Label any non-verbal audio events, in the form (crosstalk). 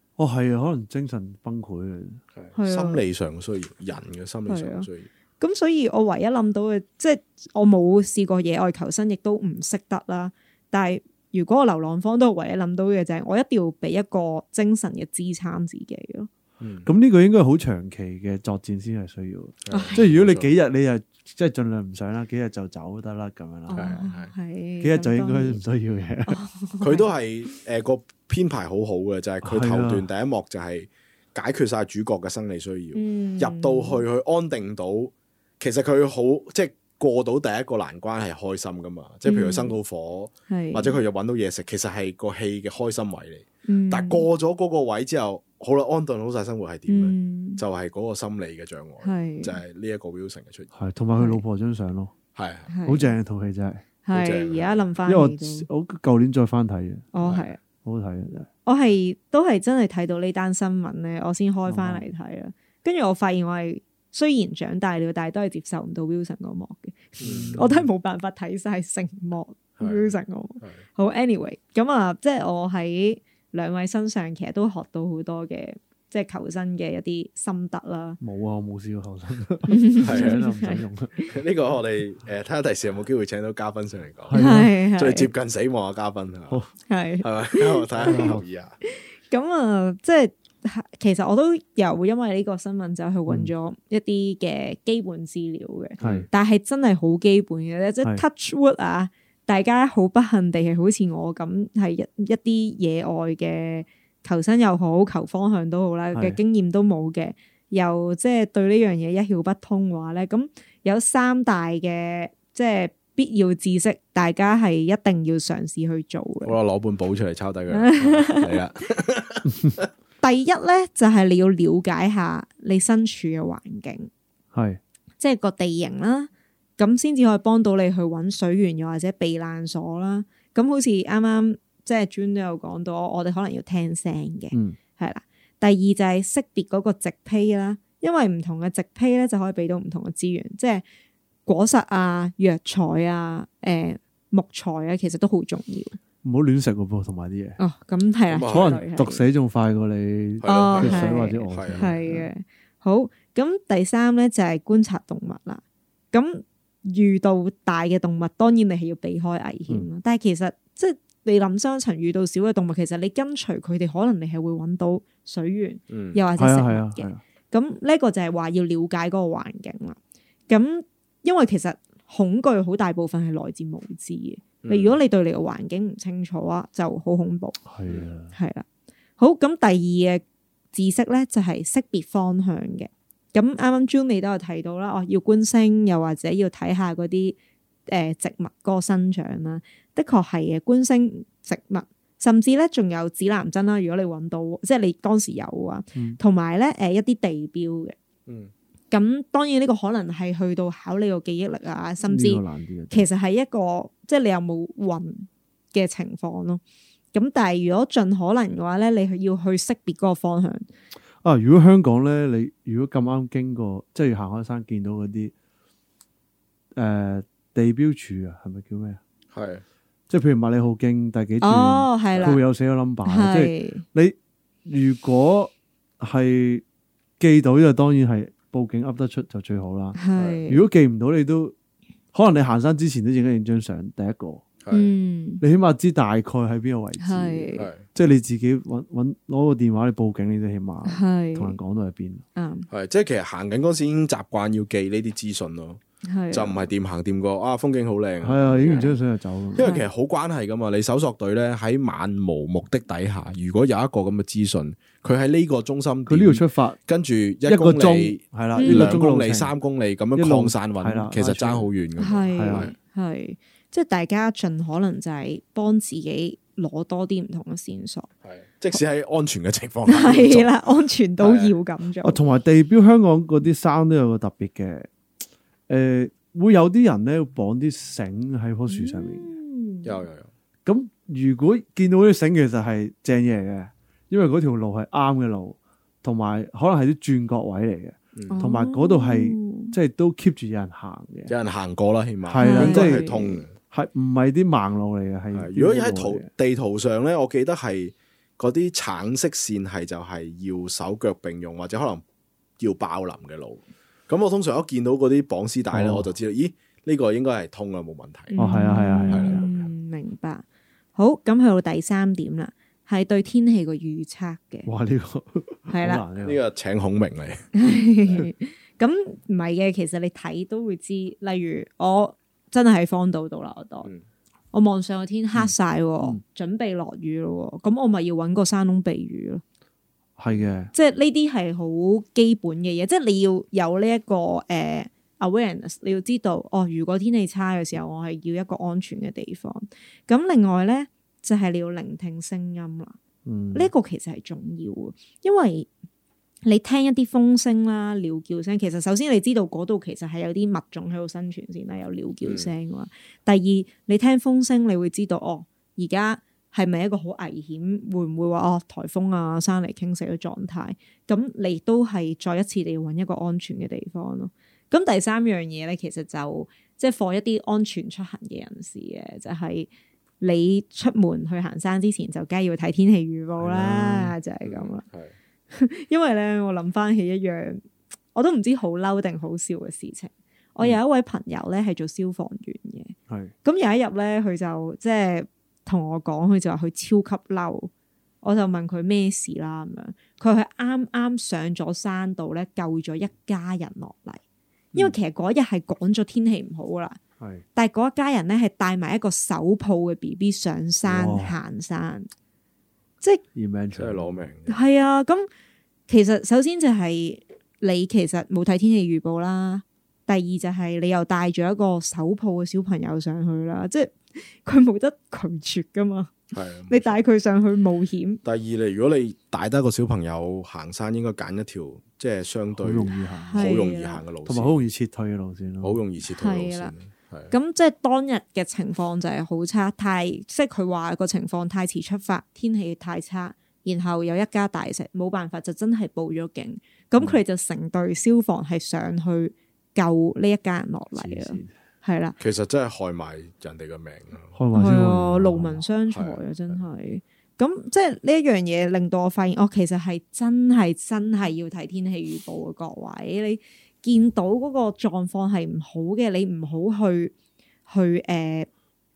哦係啊，可能精神崩潰嘅。係係啊心理上嘅需要，人嘅心理上嘅需要。咁所以我唯一諗到嘅，即係我冇試過野外求生，亦都唔識得啦。但係如果我流浪方都唯一諗到嘅就係，我一定要俾一個精神嘅支撐自己咯。嗯咁呢個應該係好長期嘅作戰先係需要啊嘅，係哦即係如果你幾日你就即係盡量唔想啦，幾日就走得啦咁樣哦啦，係係幾日就應應該唔需要 (laughs) 嘅。佢都係诶個編排好好嘅，就係佢啊頭段第一幕就係解決晒主角嘅生理需要，嗯入到去佢安定到，其實佢好即係過到第一個難關係開心噶嘛，即係譬如佢生到火，係或者佢又揾到嘢食，其實係個戲嘅開心位嚟。嗯但係過咗嗰個位之後，好啦，安頓好晒生活係點咧？嗯就係嗰個心理嘅障礙，係就係呢一個 Wilson 嘅出現，係，同埋佢老婆張相咯，係啊係好正套戲真係。好係正啊而家諗因翻為起我都，我舊年再翻睇嘅，哦係啊。好好睇嘅真係。我係都係真係睇到呢單新聞咧，我先開翻嚟睇啦。跟住我發現我係雖然長大了，但係都係接受唔到 Wilson 嗰幕嘅，嗯 (laughs) 我都係冇辦法睇晒成幕係 Wilson 嗰幕。 (laughs) 係好，anyway，咁啊，即係我喺兩位身上其實都學到好多嘅，即係求生嘅一啲心得啦。冇啊，我冇試過 (laughs) 後生，係相都唔使用。呢個我哋誒睇下第時有冇機會請到嘉賓上嚟講，係 (laughs) 係啊最接近死亡嘅嘉賓啊，係 (laughs) 係咪？我睇下有冇留意啊，咁啊，即係其實我都有因為呢個新聞就去揾咗一啲嘅基本資料嘅。係但係真係好基本嘅啫，即係係 touch wood 啊！大家好不幸地係好似我咁，係一一啲野外嘅求生又好，求方向都好啦，係嘅經驗都冇嘅，又即係對呢樣嘢一竅不通嘅話咧，咁有三大嘅即係必要知識，大家係一定要嘗試去做嘅。我攞本簿出嚟 (laughs) 抄低佢，係啦，第一咧就係、你要了解下你身處嘅環境。係即係個地形啦，咁先至可以幫到你去揾水源又或者避難所啦。咁好似啱啱即係 Jun 都有講到，我哋可能要聽聲嘅，嗯係啦、第二就係識別嗰個植胚啦，因為唔同嘅植胚咧就可以俾到唔同嘅資源，即係果實啊、藥材啊、誒、木材啊，其實都好重要。唔好亂食個噃，同埋啲嘢哦，咁係啦，咁啊可絕對能係毒死仲快過你係咯哦血係水咯或者我係啊係嘅，好。咁第三咧就係觀察動物啦。咁遇到大嘅動物，當然你係要避開危險嗯啦。但係其實即係你諗深層，遇到小嘅動物，其實你跟隨佢哋，可能你係會揾到水源，嗯，又或者係食啊物係啊嘅係。啊，咁呢個就係話要了解嗰個環境啦。咁因為其實恐懼好大部分係來自無知嘅。嗯嗯你如果你對你嘅環境唔清楚啊，就好恐怖。係啊，係啦，好咁第二嘅知識咧就係識別方向嘅。咁啱啱 June 你都有提到啦，哦要觀星，又或者要睇下嗰啲誒植物個生長啦，的確係嘅觀星植物，甚至咧仲有指南針啦。如果你揾到，即係你當時有啊嗯，同埋咧誒一啲地標嘅。嗯咁當然呢個可能係去到考你個記憶力啊，甚至呢個難啲嘅。其實係一個即係你有冇運嘅情況咯。咁但係如果盡可能嘅話咧，你要去識別嗰個方向。啊，如果香港咧，你如果咁啱經過，即係行開山見到嗰啲誒地標柱啊，係咪叫咩啊？係即係譬如麥理浩徑第幾段，哦，係佢會啦，有寫個 number，即係係你如果係記到就當然係報警噏得出就最好啦。係。如果記唔到，你都可能你行山之前都影一影張相，第一個係嗯，你起碼知大概喺邊個位置，係係即係你自己揾揾攞個電話你報警，你都起碼同係人嗯講到喺邊。啱，係，即係其實行緊嗰時已經習慣要記呢啲資訊咯，係啊就唔係掂行掂過啊風景好靚係啊，啊，影完張相就走咁。因為其實好關係噶嘛。你搜索隊咧喺漫無目的底下，如果有一個咁嘅資訊，佢喺呢個中心佢點，呢度出發跟住一一個公鐘里、係啦，嗯一個兩鐘路公程里、三公里咁樣一路擴散係啦揾，其實爭好遠㗎嘛。係啊係係，即係大家盡可能就係幫自己攞多啲唔同嘅線索，係即使喺安全嘅情況下，係啦，安全都要咁啊，做，同埋地標香港嗰啲山都有個特別嘅，誒、會有啲人咧綁啲繩喺棵樹上面。嗯有有有，咁、如果見到嗰啲繩，其實係正嘢嚟嘅，因為嗰條路係啱嘅路，同埋可能係啲轉角位嚟嘅，嗯同埋嗰度係哦即係都 keep 住有人行嘅，有人行過啦，起碼係啦應即該係係通嘅。係唔係啲盲路嚟嘅？係係啲如果喺路嚟圖嘅地圖上咧，我記得係嗰啲橙色線係就係要手腳並用，或者可能要爆林嘅路。咁我通常一見到嗰啲綁絲帶咧，哦我就知道，咦呢、個應該係通啦，冇問題。哦係啊係啊係啊係啊嗯明白。好，咁去到第三點啦，係對天氣個預測嘅，哇呢、個係啦。好難呢個呢個請孔明嚟， (laughs) 咁唔係嘅，其實你睇都會知。例如我真係喺荒島度啦，我當、嗯我望上個天黑晒，嗯喎，準備落雨咯喎，咁我咪要揾個山窿避雨咯。係嘅，即係呢啲係好基本嘅嘢，即係你要有呢、一個誒、呃 awareness，你要知道哦。如果天氣差嘅時候，我係要一個安全嘅地方。咁另外咧，就係、你要聆聽聲音啦。嗯，呢、個其實係重要嘅，因為你聽一啲風聲啦、鳥叫聲，其實首先你知道嗰度其實係有啲物種喺度生存先啦，有鳥叫聲嘅話。第二，你聽風聲，你會知道哦，而家係咪一個好危險，會唔會話哦颱風啊、山泥傾瀉嘅狀態？咁你都係再一次你要揾一個安全嘅地方咯。咁第三樣嘢咧，其實就即係放一啲安全出行嘅人士嘅，就係、你出門去行山之前，就梗係要睇天氣預報啦，就係咁啦。係啊因為咧，我諗翻起一樣，我都唔知好嬲定好笑嘅事情。我有一位朋友咧係做消防員嘅，係咁有一日咧，佢就即係同我講，佢就話佢超級嬲，我就問佢咩事啦咁樣，佢係啱啱上咗山度咧救咗一家人落嚟，因為其實嗰日係講咗天氣唔好㗎啦。係但係嗰一家人咧係帶埋一個手抱嘅 B B 上山哇行山，真係 invention 攞命 (laughs) 嘅。係啊，咁其實首先就係你其實冇睇天氣預報啦，第二就係你又帶咗一個手抱嘅小朋友上去啦，即係佢冇得拒絕噶嘛，係啊你帶佢上去冒險，第二你如果你帶得個小朋友行山，應該揀一條即係相對好容易行，係好容啊易行嘅路同埋好線，容易撤退啊嘅路線咯，好容易切到路係線啦。係啊咁即係當日嘅情況就係好差，太即係佢話個情況太遲出發，天氣太差，然後有一家大石，冇辦法就真係報咗警。咁佢哋就成隊消防係上去救呢一家人落黐嚟啊，線係啦，其實真係害埋人哋嘅命啊！開玩笑係喎啊，勞民傷財啊，真係。咁即係呢一樣嘢令到我發現，哦，其實係真係真係要睇天氣預報嘅各位，你見到嗰個狀況係唔好嘅，你唔好去去誒、呃